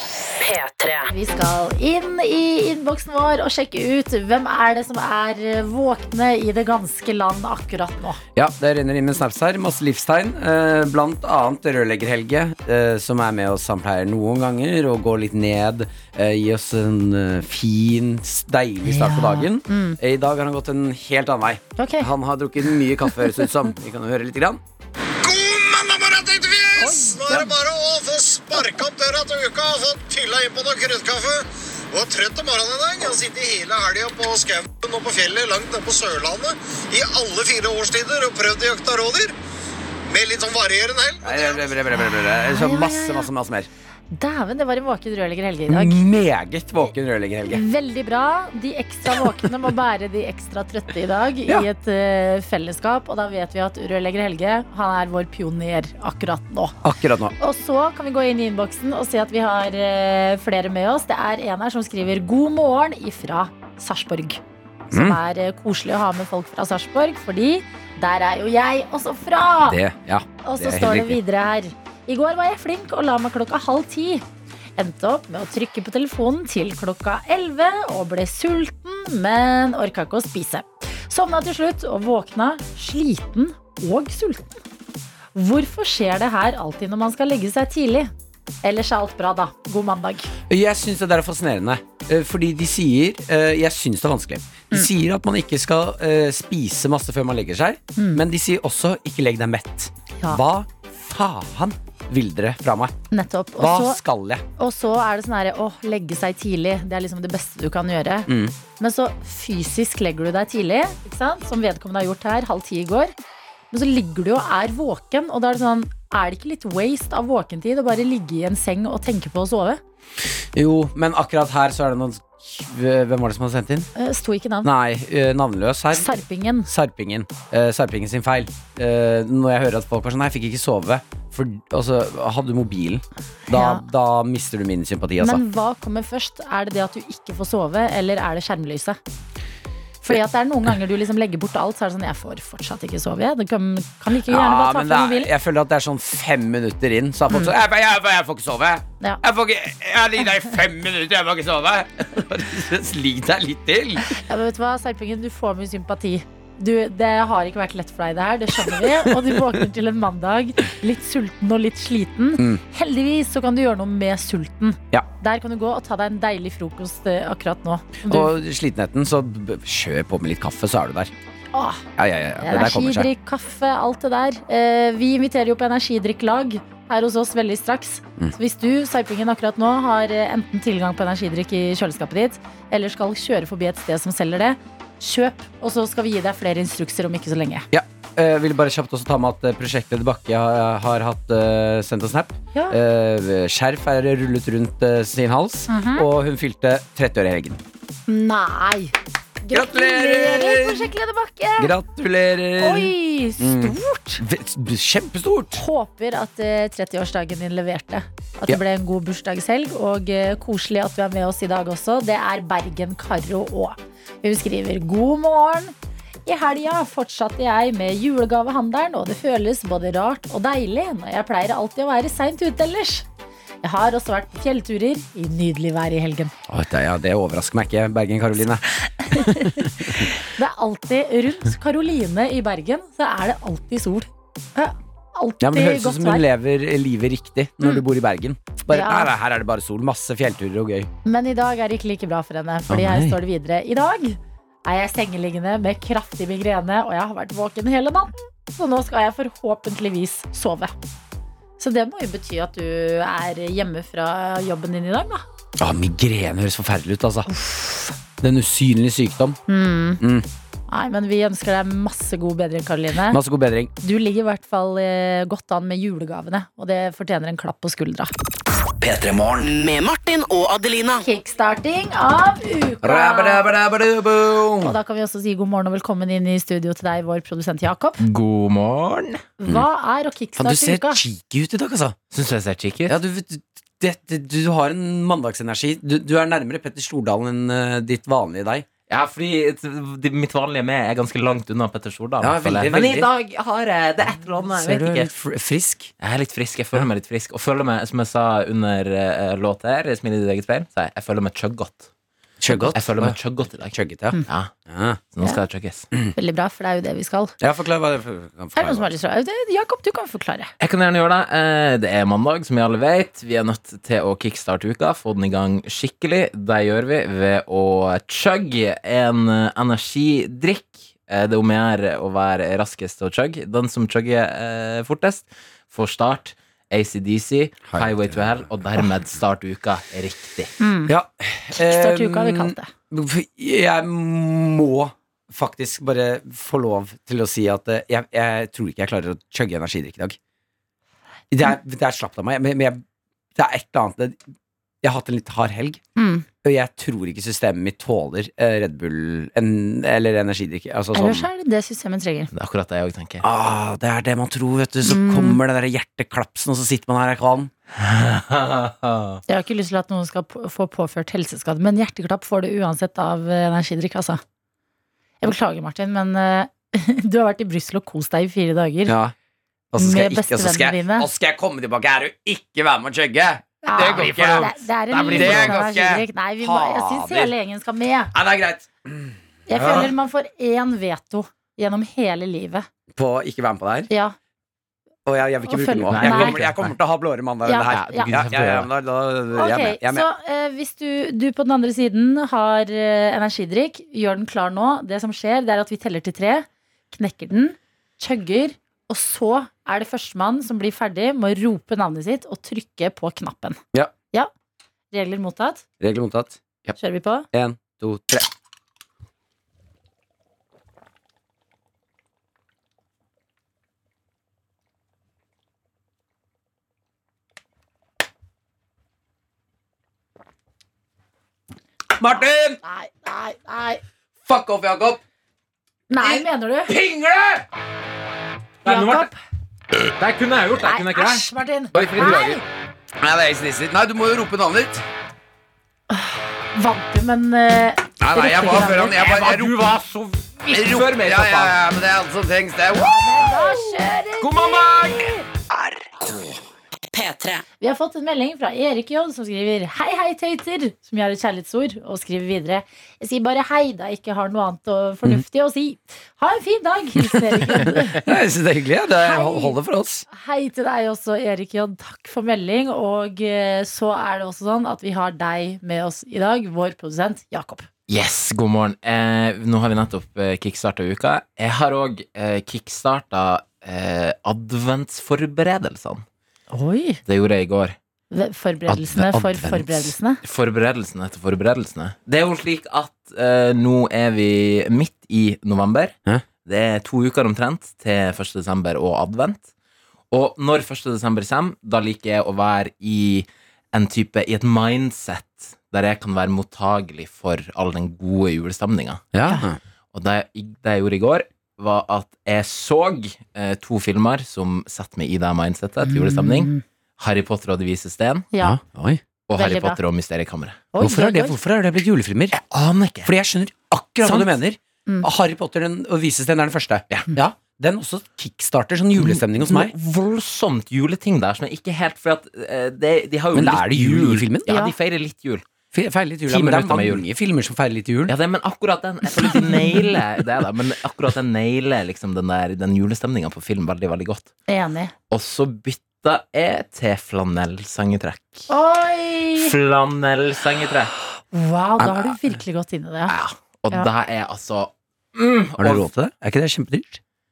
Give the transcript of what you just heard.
Vi skal inn i innboksen vår og sjekke ut hvem er det som er eh, våkne i det ganske land akkurat nå. Ja, det renner inn med snaps her. Masse livstegn. Eh, blant annet rørlegger Helge, eh, som er med oss sampleier noen ganger og går litt ned. Eh, gi oss en eh, fin, s- deilig start på Ja. Mm. dagen. Eh, I dag har han gått en helt annen vei. Ok, Han har drukket mye kaffe, høres ut som. Vi kan jo høre lite grann. God mandag morgen, tenkefjes! Nå er det bare å få sparka opp døra til uka og få tylla inn på noe krydderkaffe. Var trøtt om morgenen i dag. Jeg har sittet hele helga på skauen og på fjellet langt nede på Sørlandet i alle fire årstider og prøvd å jakte rådyr. Med litt sånn varierende hell. Nei, bre- bre- bre- bre- bre- bre. Så Masse, masse, masse mer. Dæven, det var en våken rørlegger Helge i dag. Meget våken rørlegger Helge. Veldig bra. De ekstra våkne må bære de ekstra trøtte i dag Ja. i et eh, fellesskap. Og da vet vi at rørlegger Helge han er vår pioner akkurat nå. Akkurat nå. Og så kan vi gå inn i innboksen og se at vi har eh, flere med oss. Det er en her som skriver 'God morgen' ifra Sarpsborg. Som Mm. er eh, koselig å ha med folk fra Sarpsborg, fordi der er jo jeg også fra! Det, ja. og så det er helt står det riktig. videre her. I går var jeg flink og la meg klokka halv ti. Endte opp med å trykke på telefonen til klokka elleve og ble sulten, men orka ikke å spise. Sovna til slutt og våkna sliten og sulten. Hvorfor skjer det her alltid når man skal legge seg tidlig? Ellers er alt bra, da. God mandag. Jeg syns det der er fascinerende. eh, Fordi de sier eh, Jeg syns det er vanskelig. De Mm. sier at man ikke skal eh, spise masse før man legger seg, men de sier også 'ikke legg deg mett'. Mm. Ja. Hva faen vil dere fra meg? Nettopp. Og Hva så, skal jeg? og så er det sånn herre å legge seg tidlig. Det er liksom det beste du kan gjøre. Mm. Men så fysisk legger du deg tidlig, ikke sant? som vedkommende har gjort her, halv ti i går. Men så ligger du og er våken, og da er det sånn Er det ikke litt waste av våkentid å bare ligge i en seng og tenke på å sove? Jo, men akkurat her så er det noen Hvem var det som hadde sendt inn? Eh, Sto ikke navn. Nei, eh, navnløs her. Sarpingen. Sarpingen. Eh, Sarpingen sin feil. Eh, når jeg hører at folk var sånn Nei, jeg fikk ikke sove. For altså, hadde du mobilen, da, Ja. da mister du min sympati, altså. Men hva kommer først? Er det det at du ikke får sove, eller er det skjermlyset? Fordi at det er noen ganger du liksom legger bort alt, så er det sånn Jeg får fortsatt ikke sove, jeg. Du kan, kan like gjerne bare ta men fra det er, mobilen. jeg føler at det er sånn fem minutter inn, så har folk sånn Mm. jeg, jeg, jeg, jeg får ikke sove. Ja. Jeg, får ikke, jeg har ligget der i fem minutter, jeg får ikke sove. Ligg deg litt til. Ja, men vet du hva, Serpingen, du får mye sympati. Du, det har ikke vært lett for deg, det her. Det skjønner vi. Og du våkner til en mandag litt sulten og litt sliten. Heldigvis så kan du gjøre noe med sulten. Mm. Ja. Der kan du gå og ta deg en deilig frokost eh, akkurat nå. Om Du, Og slitenheten, så b- kjør på med litt kaffe, så er du der. Åh, Ja, ja, ja. Det der kommer seg. energidrikk, kaffe, alt det der. Eh, vi inviterer jo på energidrikklag her hos oss veldig straks. Mm. Så hvis du, Sarpingen, akkurat nå har eh, enten tilgang på energidrikk i kjøleskapet ditt, eller skal kjøre forbi et sted som selger det, kjøp, og så skal vi gi deg flere instrukser om ikke så lenge. Ja. eh, ville bare kjapt også ta med at eh, prosjektet Bakke har, har hatt eh, sendt en snap. Ja. Eh, skjerf er rullet rundt eh, sin hals, Mhm. og hun fylte 30 år i helgen. Nei! Gratulerer, prosjektleder Bakke! Gratulerer! Oi, stort! V- Kjempestort! Håper at eh, 30-årsdagen din leverte. At Ja. det ble en god bursdagshelg. Og eh, koselig at du er med oss i dag også. Det er Bergen Karo òg. Hun skriver god morgen. I helga fortsatte jeg med julegavehandelen, og det føles både rart og deilig når jeg pleier alltid å være seint ute ellers. Jeg har også vært på fjellturer i nydelig vær i helgen. Å, det, ja, det overrasker meg ikke, Bergen Karoline. Det er alltid rundt Karoline i Bergen, så er det alltid sol. Det er Alltid Ja, men det høres ut godt som hun vær. lever livet riktig når du bor i Bergen. Bare, Ja. nei, nei, her er det bare sol, masse fjellturer og gøy. Men i dag er det ikke like bra for henne, Fordi Å, her nei. står det videre. I dag er jeg sengeliggende med kraftig migrene, og jeg har vært våken hele natten. Så nå skal jeg forhåpentligvis sove. Så det må jo bety at du er hjemme fra jobben din i dag, da. Ja, Migrene høres forferdelig ut, altså. Det er en usynlig sykdom. Nei, men vi ønsker deg masse god bedring, Karoline. Masse god bedring. Du ligger i hvert fall eh, godt an med julegavene, og det fortjener en klapp på skuldra. P3 Morgen. Med Martin og Adelina. Kickstarting av uka! Og Rabba-dabba-dabba-dabbo. da kan vi også si god morgen og velkommen inn i studio til deg, vår produsent Jakob. God morgen. Hva er å Faen, Du kickstarte ser uka? cheeky ut i dag, altså. Syns du jeg ser chic ut? Ja, du, du, det, det, du har en mandagsenergi. Du, du er nærmere Petter Stordalen enn eh, ditt vanlige deg. Ja, fordi t- de- mitt vanlige meg er ganske langt unna Petter Stordalen. Ja, føler veldig, jeg. Men veldig. i dag har jeg det er et eller annet. Jeg Ser du vet litt ikke. fr- frisk? Jeg er litt frisk. Jeg føler meg litt frisk. Og føler meg, som jeg sa under uh, låt her, Smil i ditt eget speil, sa jeg jeg føler meg chuggott. Chuggot? Jeg føler meg chuggott i dag. Chugget, ja. Ja, ja. så nå skal jeg chugges. Veldig bra, for det er jo det vi skal. Ja, forklar hva det kan Er det noen som forklare. har lyst til å Det- Jakob, du kan forklare. Jeg kan gjerne gjøre det. Eh, Det er mandag, som vi alle vet. Vi er nødt til å kickstarte uka, få den i gang skikkelig. Det gjør vi ved å chugge en eh, energidrikk. Eh, Det er om å gjøre å være raskest til å chugge. Den som chugger eh, fortest, får start. ACDC, Highway to Hell, og dermed start uka riktig. Mm. Ja. Kickstart uka har vi kalt det. Ehm, Jeg må faktisk bare få lov til å si at eh, jeg, jeg tror ikke jeg klarer å chugge energidrikk i dag. Det er, det er slapt av meg, men, men jeg, det er et eller annet Jeg har hatt en litt hard helg, Mm. og jeg tror ikke systemet mitt tåler eh, Red Bull en, eller energidrikk. Altså, sånn- Ellers er det det systemet trenger. Det er akkurat det jeg òg tenker. ah, det er det man tror, vet du. Så Mm. kommer det der hjerteklapsen, og så sitter man her i kvalen. Jeg har ikke lyst til at noen skal på- få påført helseskade, men hjerteklapp får du uansett av eh, energidrikk, altså. Jeg beklager, Martin, men eh, du har vært i Brussel og kost deg i fire dager. Ja. Og så skal, Med jeg ikke, og så skal, jeg, bestevennene dine. og så skal jeg komme tilbake her og ikke være med og chugge! Ja, det går ikke. Det, det er Da en blir liten det ganske- energidrikk. Nei, vi må, jeg syns Fader. hele gjengen skal med. Nei, det er greit. Jeg Ja. føler man får én veto gjennom hele livet. På å ikke være med på det her? Ja. Og jeg, jeg vil ikke Og bruke den følg- nå. Nei, Jeg nei. kommer, jeg kommer til å ha blåre mandager. Ja, enn det her. ja. Ja, ja, ja, men da, da, jeg er Ok, med. Jeg er med. Så eh, hvis du, du på den andre siden har eh, energidrikk, gjør den klar nå. Det som skjer, det er at vi teller til tre, knekker den, chugger, og så er det førstemann som blir ferdig med å rope navnet sitt og trykke på knappen. Ja. Regler mottatt. Regler mottatt. Kjører vi på? Én, to, tre. Martin! Nei, nei, nei. Fuck off, Jakob! Nei, mener du? Pingle! Nei, nå ble- Jakob? Det kunne jeg gjort. Det kunne Nei, jeg ikke æsj, Martin. Oi, for en Nei. drage. Nei, det er helt snissigt. Nei, du må jo rope navnet ditt. Vant du, men eh, Nei, nei, jeg var før han. Jeg, bare, jeg Du roper. var så Jeg vidt roper. før Ja, meg, ja, pappa. ja, men det er alt som trengs. Det er da kjører God mandag! P3. Vi har fått en melding fra Erik J som skriver Hei hei tøyter, som gjør et kjærlighetsord Og skriver videre Jeg sier bare hei da jeg ikke har noe annet og fornuftig å si Ha en fin dag, hilsen Erik J Jeg synes det er hyggelig. ja. Det Hei. holder for oss. Hei til deg også Erik J, takk for melding Og eh, så er det også sånn at vi har deg med oss i dag Vår produsent Jakob Yes, god morgen. Eh, nå har vi nettopp eh, kickstarta uka. Jeg har òg eh, kickstarta eh, adventsforberedelsene. Oi, Det gjorde jeg i går. forberedelsene Adve- for advents. forberedelsene Forberedelsene etter forberedelsene. Det er jo slik at eh, nå er vi midt i november. Hæ? Det er to uker omtrent til 1. desember og advent. Og når 1. desember kommer, da liker jeg å være i en type I et mindset der jeg kan være mottagelig for all den gode julestemninga. Ja. Og det, det jeg gjorde i går, var at jeg så eh, to filmer som setter meg i det mindsetet til julestemning. Mm. Harry Potter og Det vise sten, Ja, Oi. og Harry Veldig bra. Potter og Mysteriekammeret. Oi, Hvorfor oi, er, det, oi. hvorfor er det blitt julefilmer? Aner ikke. Fordi jeg skjønner akkurat Sant. hva du mener. Mm. Harry Potter den, og Visestein er den første. Ja. Den også kickstarter sånn julestemning hos meg. Noe voldsomt juleting der som jeg ikke helt For at, eh, det, de har jo Men litt er det jul i filmen? Ja, Ja. de feirer litt jul. Fe- Feirer litt jul, Ti ja, men det er minutter med mange jul. filmer som feirer litt jul. Ja, det, men akkurat den Jeg føler de nailer det, da. Men akkurat den nailer liksom den, der- den julestemninga på film veldig, veldig godt. Enig Og så bytta jeg til flanellsangetrekk. Oi, Flanellsangetrekk. wow, da har du virkelig gått inn i det Ja, og Ja. det er altså mm, Har du og- råd til det? Er ikke det kjempedyrt?